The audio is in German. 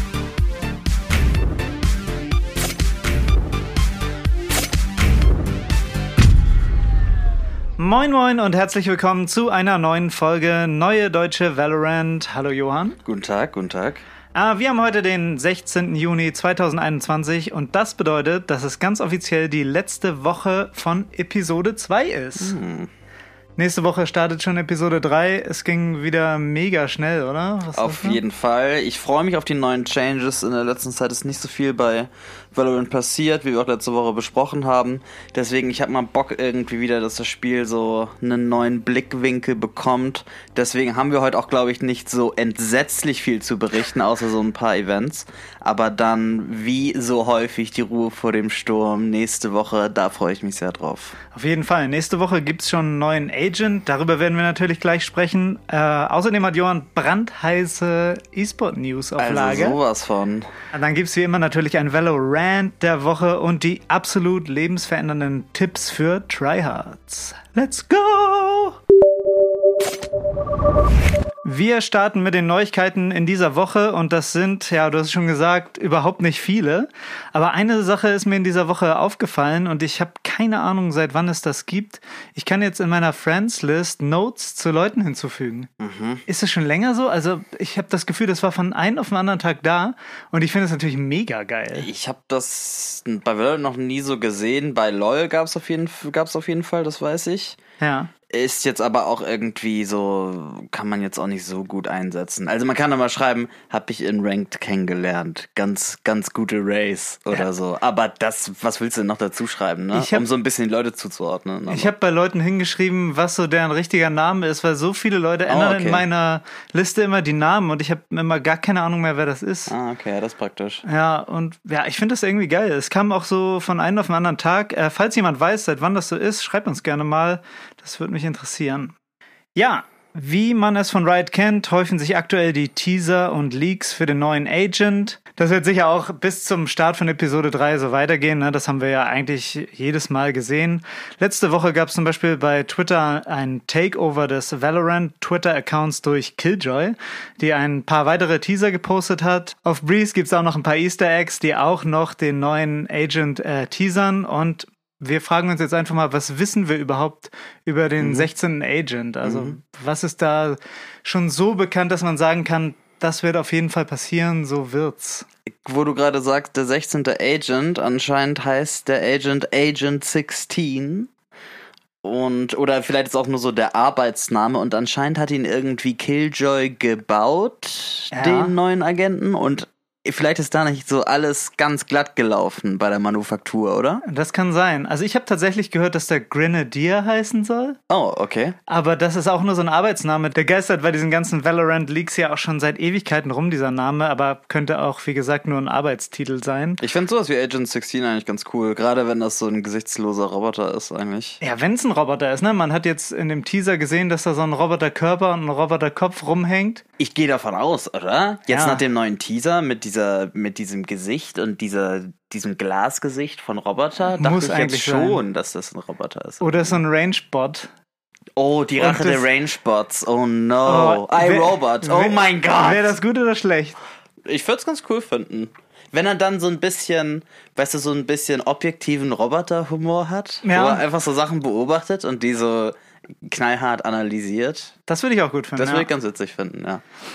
Moin Moin und herzlich willkommen zu einer neuen Folge Neue Deutsche Valorant. Hallo Johann. Guten Tag, guten Tag. Ah, wir haben heute den 16. Juni 2021 und das bedeutet, dass es ganz offiziell die letzte Woche von Episode 2 ist. Nächste Woche startet schon Episode 3. Es ging wieder mega schnell, oder? Was Auf jeden Fall. Ich freue mich auf die neuen Changes. In der letzten Zeit ist nicht so viel bei Valorant passiert, wie wir auch letzte Woche besprochen haben. Deswegen, ich habe mal Bock irgendwie wieder, dass das Spiel so einen neuen Blickwinkel bekommt. Deswegen haben wir heute auch, glaube ich, nicht so entsetzlich viel zu berichten, außer so ein paar Events. Aber dann, wie so häufig, die Ruhe vor dem Sturm nächste Woche, da freue ich mich sehr drauf. Auf jeden Fall. Nächste Woche gibt's schon einen neuen Agent. Darüber werden wir natürlich gleich sprechen. Äh, außerdem hat Johann brandheiße E-Sport-News auf Also Lager. sowas von. Und Dann gibt's wie immer natürlich ein Valorant der Woche und die absolut lebensverändernden Tipps für Tryhards. Let's go! Wir starten mit den Neuigkeiten in dieser Woche und das sind, ja, du hast es schon gesagt, überhaupt nicht viele. Aber eine Sache ist mir in dieser Woche aufgefallen und ich habe keine Ahnung, seit wann es das gibt. Ich kann jetzt in meiner Friends-List Notes zu Leuten hinzufügen. Ist das schon länger so? Also ich habe das Gefühl, das war von einem auf den anderen Tag da und ich finde es natürlich mega geil. Ich habe das bei Valorant noch nie so gesehen. Bei LoL gab's auf jeden gab's auf jeden Fall, das weiß ich. Ja. Ist jetzt aber auch irgendwie so, kann man jetzt auch nicht so gut einsetzen. Also man kann mal schreiben, hab ich in Ranked kennengelernt. Ganz, ganz gute Race oder Ja. so. Aber das, was willst du denn noch dazu schreiben, ne? Hab- um so ein bisschen die Leute zuzuordnen. Ich habe bei Leuten hingeschrieben, was so deren richtiger Name ist, weil so viele Leute ändern okay. in meiner Liste immer die Namen und ich habe immer gar keine Ahnung mehr, wer das ist. Ah, okay, ja, das ist praktisch. Ja, und ja, ich finde das irgendwie geil. Es kam auch so von einem auf den anderen Tag. Äh, falls jemand weiß, seit wann das so ist, schreibt uns gerne mal. Das würde mich interessieren. Ja, wie man es von Riot kennt, häufen sich aktuell die Teaser und Leaks für den neuen Agent. Das wird sicher auch bis zum Start von Episode 3 so weitergehen. Ne? Das haben wir ja eigentlich jedes Mal gesehen. Letzte Woche gab es zum Beispiel bei Twitter ein Takeover des Valorant Twitter-Accounts durch Killjoy, die ein paar weitere Teaser gepostet hat. Auf Breeze gibt es auch noch ein paar Easter Eggs, die auch noch den neuen Agent äh, teasern und wir fragen uns jetzt einfach mal, was wissen wir überhaupt über den 16. Agent? Also, was ist da schon so bekannt, dass man sagen kann, das wird auf jeden Fall passieren, so wird's. Wo du gerade sagst, der 16. Agent, anscheinend heißt der Agent Agent 16. Und, oder vielleicht ist auch nur so der Arbeitsname und anscheinend hat ihn irgendwie Killjoy gebaut, Ja. den neuen Agenten. Und vielleicht ist da nicht so alles ganz glatt gelaufen bei der Manufaktur, oder? Das kann sein. Also ich habe tatsächlich gehört, dass der Grenadier heißen soll, Oh, okay. aber das ist auch nur so ein Arbeitsname. Der geistert bei diesen ganzen Valorant-Leaks ja auch schon seit Ewigkeiten rum, dieser Name, aber könnte auch, wie gesagt, nur ein Arbeitstitel sein. Ich finde sowas wie Agent 16 eigentlich ganz cool, gerade wenn das so ein gesichtsloser Roboter ist eigentlich. Ja, wenn es ein Roboter ist, ne? Man hat jetzt in dem Teaser gesehen, dass da so ein Roboterkörper und ein Roboterkopf rumhängt. Ich gehe davon aus, oder? Jetzt Ja. nach dem neuen Teaser mit dieser, mit diesem Gesicht und dieser, diesem Glasgesicht von Roboter, dachte Muss ich eigentlich jetzt schon, dass das ein Roboter ist. Oder so ein Range-Bot. Oh, die Rache der Rangebots. Oh no. I, wär- Robot. Oh mein Gott. Wäre das gut oder schlecht? Ich würde es ganz cool finden. Wenn er dann so ein bisschen, weißt du, so ein bisschen objektiven Roboterhumor hat, Ja. wo er einfach so Sachen beobachtet und die so knallhart analysiert. Das würde ich auch gut finden. Das ja. würde ich ganz witzig finden, ja.